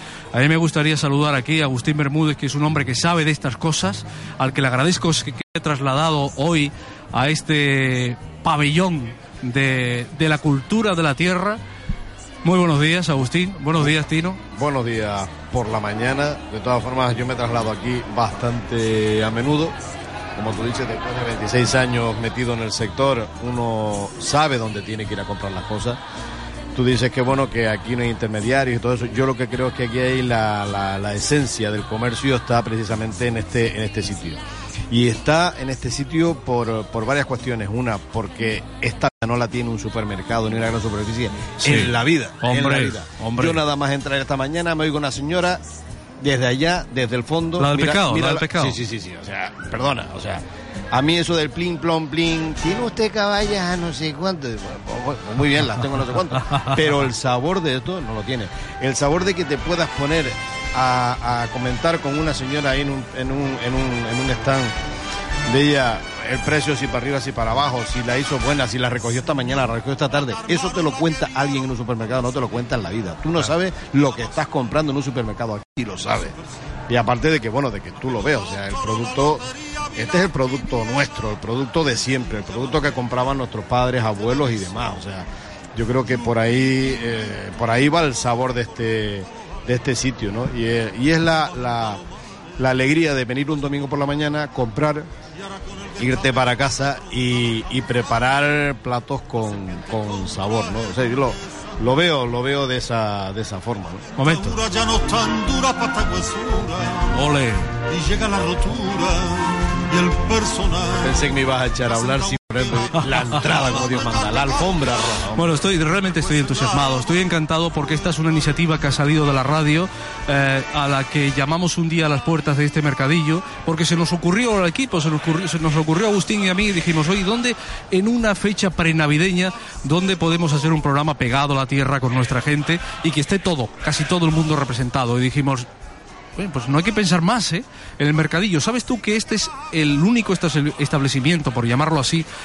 A mí me gustaría saludar aquí a Agustín Bermúdez, que es un hombre que sabe de estas cosas, al que le agradezco que haya trasladado hoy a este pabellón de, de la cultura de la tierra. Muy buenos días, Agustín. Buenos días, Tino. Buenos días por la mañana. De todas formas, yo me traslado aquí bastante a menudo. Como tú dices, después de 26 años metido en el sector, uno sabe dónde tiene que ir a comprar las cosas. Tú dices que bueno, que aquí no hay intermediarios y todo eso. Yo lo que creo es que aquí hay la, la- la esencia del comercio está precisamente en este, en este sitio. Y está en este sitio por, por varias cuestiones. Una, porque esta no la tiene un supermercado ni una gran superficie Sí. en la vida. en Hombre, la vida. hombre. Yo nada más entrar esta mañana me oigo una señora desde allá, desde el fondo. La del pescado, la del pescado. Sí, sí, sí, sí. O sea, perdona, o sea. A mí eso del plin, plom, plin, tiene usted caballas a no sé cuánto. Bueno, pues, Muy bien, las tengo no sé cuánto. Pero el sabor de esto no lo tiene. El sabor de que te puedas poner a, a comentar con una señora ahí en un, en un, en un, en un stand de ella el precio si para arriba, si para abajo, si la hizo buena, si la recogió esta mañana, la recogió esta tarde. Eso te lo cuenta alguien en un supermercado, no te lo cuenta en la vida. Tú no sabes lo que estás comprando en un supermercado aquí y lo sabes. Y aparte de que, bueno, de que tú lo veas, o sea, el producto, este es el producto nuestro, el producto de siempre, el producto que compraban nuestros padres, abuelos y demás. O sea, yo creo que por ahí, eh, por ahí va el sabor de este, de este sitio, ¿no? Y, eh, y es la, la, la alegría de venir un domingo por la mañana, comprar, irte para casa y, y preparar platos con, con sabor, ¿no? O sea, yo lo, lo veo, lo veo de esa, de esa forma, ¿no? Momento. Dura ya no tan dura para esta huesura Ole. y llega la rotura y el personal. Pensé que me ibas a echar a hablar sin la entrada como Dios manda, la alfombra roja. Bueno, estoy realmente estoy entusiasmado, estoy encantado porque esta es una iniciativa que ha salido de la radio, eh, a la que llamamos un día a las puertas de este mercadillo, porque se nos ocurrió al equipo, se nos ocurrió, se nos ocurrió a Agustín y a mí, y dijimos, oye, ¿dónde en una fecha prenavideña, dónde podemos hacer un programa pegado a la tierra con nuestra gente y que esté todo, casi todo el mundo representado? Y dijimos, pues no hay que pensar más, ¿eh? En el mercadillo. ¿Sabes tú que este es el único establecimiento, por llamarlo así,